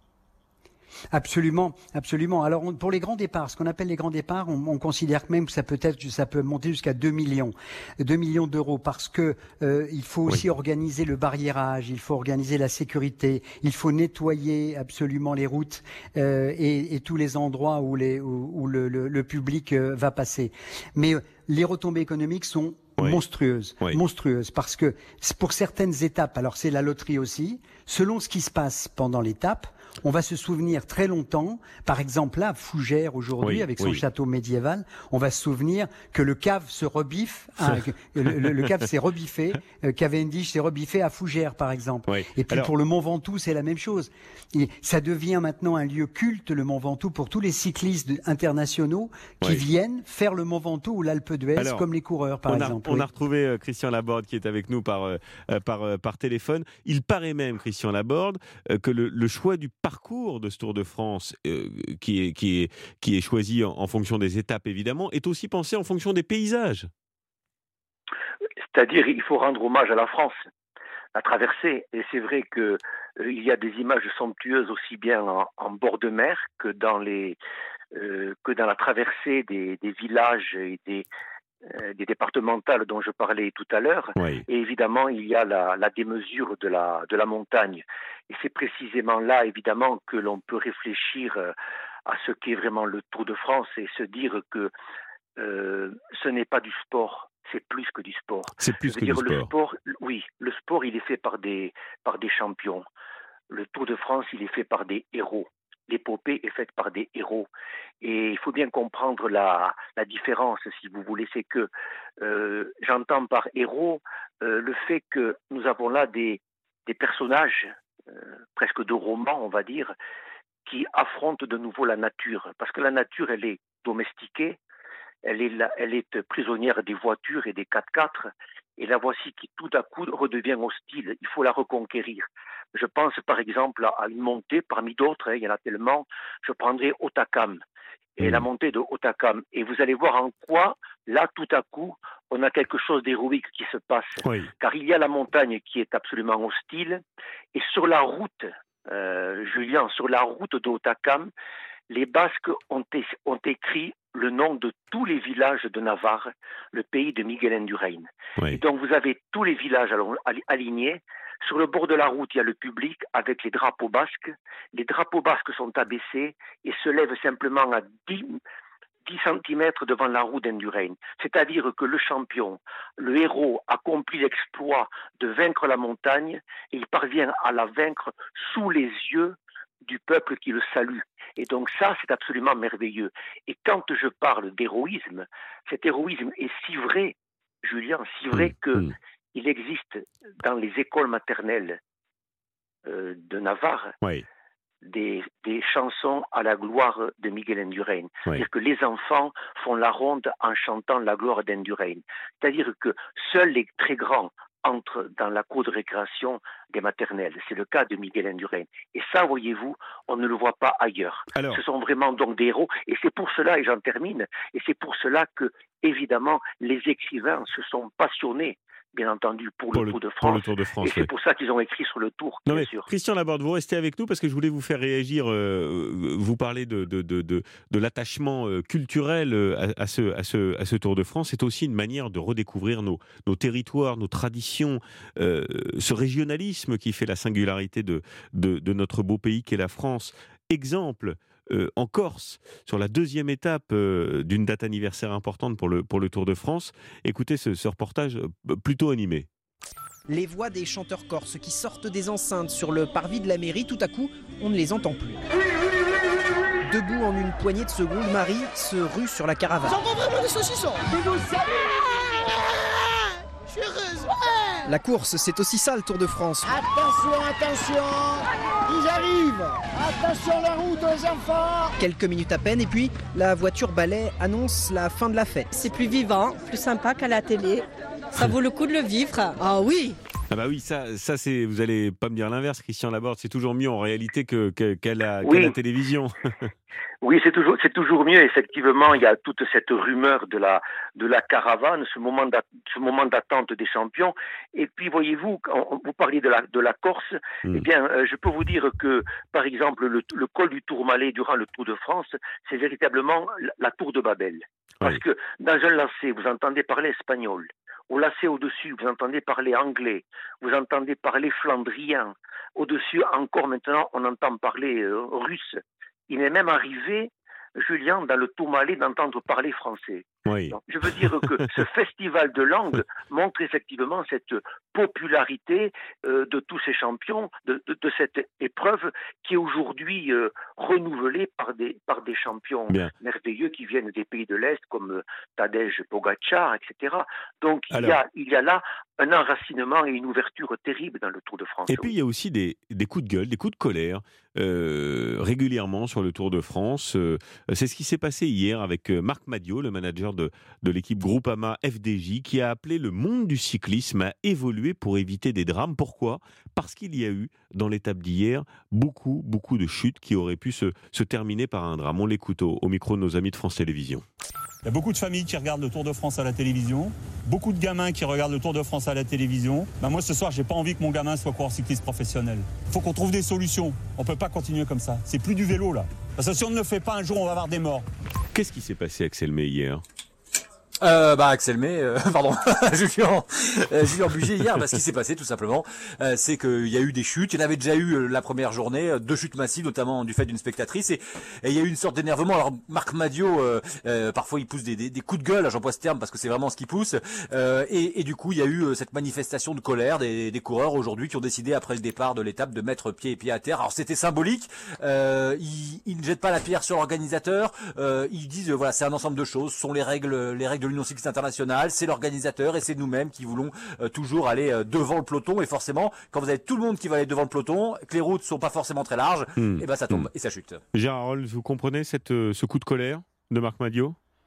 Absolument, absolument. Alors pour les grands départs, ce qu'on appelle les grands départs, on, considère que même que ça peut être, ça peut monter jusqu'à 2 millions, 2 millions d'euros, parce que euh, il faut aussi organiser le barriérage, il faut organiser la sécurité, il faut nettoyer absolument les routes euh, et, tous les endroits où, les, où, le, public euh, va passer. Mais les retombées économiques sont monstrueuses, monstrueuses, parce que pour certaines étapes, alors c'est la loterie aussi, selon ce qui se passe pendant l'étape, on va se souvenir très longtemps, par exemple là, Fougères aujourd'hui, avec son château médiéval, on va se souvenir que le cave se rebiffe, hein, le, cave s'est rebiffé, euh, Cavendish s'est rebiffé à Fougères par exemple. Et puis pour le Mont Ventoux, c'est la même chose. Et ça devient maintenant un lieu culte, le Mont Ventoux, pour tous les cyclistes internationaux qui viennent faire le Mont Ventoux ou l'Alpe d'Huez, comme les coureurs par exemple. On a retrouvé euh, Christian Laborde qui est avec nous par, euh, par, par téléphone. Il paraît même, Christian Laborde, que le, le choix du parcours de ce Tour de France, euh, qui, est, choisi en, fonction des étapes évidemment, est aussi pensé en fonction des paysages. C'est-à-dire, il faut rendre hommage à la France, à traverser. Et c'est vrai qu'il euh, y a des images somptueuses aussi bien en, bord de mer que dans, les, euh, que dans la traversée des, des villages et des, des départementales dont je parlais tout à l'heure. Et évidemment, il y a la, la, démesure de la, de la montagne. Et c'est précisément là, évidemment, que l'on peut réfléchir euh, à ce qu'est vraiment le Tour de France et se dire que euh, ce n'est pas du sport, c'est plus que du sport. C'est plus que du le sport. Oui, le sport, il est fait par des, par des champions. Le Tour de France, il est fait par des héros l'épopée est faite par des héros. Et il faut bien comprendre la, la différence, si vous voulez. C'est que euh, j'entends par héros euh, le fait que nous avons là des, personnages, euh, presque de romans, on va dire, qui affrontent de nouveau la nature. Parce que la nature, elle est domestiquée, elle est, elle est prisonnière des voitures et des 4x4, et la voici qui tout à coup redevient hostile. Il faut la reconquérir. Je pense par exemple à une montée, parmi d'autres, hein, il y en a tellement, je prendrai Otakam et la hmm. montée de Otakam. Et vous allez voir en quoi, là, tout à coup, on a quelque chose d'héroïque qui se passe. Car il y a la montagne qui est absolument hostile, et sur la route, euh, Julien, sur la route d'Otakam, les Basques ont, ont, écrit le nom de tous les villages de Navarre, le pays de Miguel Indurain. Donc vous avez tous les villages alignés sur le bord de la route, il y a le public avec les drapeaux basques. Les drapeaux basques sont abaissés et se lèvent simplement à 10, 10 cm devant la roue d'Endurain. C'est-à-dire que le champion, le héros, accomplit l'exploit de vaincre la montagne et il parvient à la vaincre sous les yeux du peuple qui le salue. Et donc ça, c'est absolument merveilleux. Et quand je parle d'héroïsme, cet héroïsme est si vrai, Julien, si vrai mmh, que mmh il existe dans les écoles maternelles euh, de Navarre des, chansons à la gloire de Miguel Indurain. C'est-à-dire que les enfants font la ronde en chantant la gloire d'Indurain. C'est-à-dire que seuls les très grands entrent dans la cour de récréation des maternelles. C'est le cas de Miguel Indurain. Et ça, voyez-vous, on ne le voit pas ailleurs. Ce sont vraiment donc des héros. Et c'est pour cela, et j'en termine, et c'est pour cela que, évidemment, les écrivains se sont passionnés bien entendu, pour, le, Tour de France. Et c'est pour ça qu'ils ont écrit sur le Tour, bien sûr. Christian Laborde, vous restez avec nous parce que je voulais vous faire réagir. Euh, vous parlez de, de, de, de l'attachement euh, culturel euh, à, ce, à, ce, à ce Tour de France. C'est aussi une manière de redécouvrir nos, nos territoires, nos traditions, ce régionalisme qui fait la singularité de, de, notre beau pays qu'est la France. Exemple, euh, en Corse, sur la deuxième étape euh, d'une date anniversaire importante pour le, pour le Tour de France. Écoutez ce, reportage euh, plutôt animé. Les voix des chanteurs corses qui sortent des enceintes sur le parvis de la mairie, tout à coup, on ne les entend plus. Debout en une poignée de secondes, Marie se rue sur la caravane. J'entends vraiment des saucissons La course, c'est aussi ça le Tour de France. Attention, attention Ils arrivent Attention la route aux enfants Quelques minutes à peine et puis la voiture balai annonce la fin de la fête. C'est plus vivant, plus sympa qu'à la télé. Ça vaut le coup de le vivre. Ah oui Ah bah oui, ça, ça c'est. Vous allez pas me dire l'inverse, Christian Laborde. C'est toujours mieux en réalité que qu'à la, Oui. la télévision. Oui, c'est toujours, c'est toujours mieux. Effectivement, il y a toute cette rumeur de la, de la caravane, ce moment, ce moment d'attente des champions. Et puis, voyez-vous, quand vous parliez de la, de la Corse. Hmm. Eh bien, euh, je peux vous dire que, par exemple, le, le col du Tourmalet durant le Tour de France, c'est véritablement la, la tour de Babel. Parce que dans un lacet, vous entendez parler espagnol. Au lacet au-dessus, vous entendez parler anglais. Vous entendez parler flandrien. Au-dessus, encore maintenant, on entend parler euh, russe. Il est même arrivé, Julien, dans le Tourmalet, d'entendre parler français. Oui. Donc, je veux dire que ce festival de langue montre effectivement cette popularité euh, de tous ces champions, de, de- de cette épreuve qui est aujourd'hui euh, renouvelée par des, par des champions Bien. merveilleux qui viennent des pays de l'Est comme euh, Tadej Pogacar, etc. Donc il, y a, il y a là un enracinement et une ouverture terrible dans le Tour de France. Et puis il y a aussi des, des coups de gueule, des coups de colère régulièrement sur le Tour de France. C'est ce qui s'est passé hier avec Marc Madiot, le manager de, de l'équipe Groupama FDJ, qui a appelé le monde du cyclisme à évoluer pour éviter des drames. Pourquoi? Parce qu'il y a eu, dans l'étape d'hier, beaucoup, beaucoup de chutes qui auraient pu se, se terminer par un drame. On l'écoute au, au micro de nos amis de France Télévisions. Il y a beaucoup de familles qui regardent le Tour de France à la télévision, beaucoup de gamins qui regardent le Tour de France à la télévision. Ben moi, ce soir, j'ai pas envie que mon gamin soit coureur cycliste professionnel. Il faut qu'on trouve des solutions. On peut pas continuer comme ça. C'est plus du vélo là. Parce que si on ne le fait pas, un jour, on va avoir des morts. Qu'est-ce qui s'est passé, Axel May, hier Euh, bah Axel May, euh, pardon, Julien, euh, Julien Bugier hier, bah, ce qui s'est passé tout simplement, euh, c'est qu'il y a eu des chutes. Il y en avait déjà eu euh, la première journée, deux chutes massives, notamment du fait d'une spectatrice, et, il y a eu une sorte d'énervement. Alors Marc Madio, parfois il pousse des, des, des coups de gueule, j'emploie ce terme parce que c'est vraiment ce qu'il pousse, et, et du coup il y a eu cette manifestation de colère des, des coureurs aujourd'hui qui ont décidé après le départ de l'étape de mettre pied et pied à terre. Alors c'était symbolique, ils, ils ne jettent pas la pierre sur l'organisateur, ils disent voilà c'est un ensemble de choses, ce sont les règles, les règles de l'Union cycliste internationale, c'est l'organisateur et c'est nous-mêmes qui voulons euh, toujours aller euh, devant le peloton et forcément quand vous avez tout le monde qui va aller devant le peloton, que les routes sont pas forcément très larges, Hmm. et ben ça tombe Hmm. et ça chute. Gérard vous comprenez cette, euh, ce coup de colère de Marc Madiot?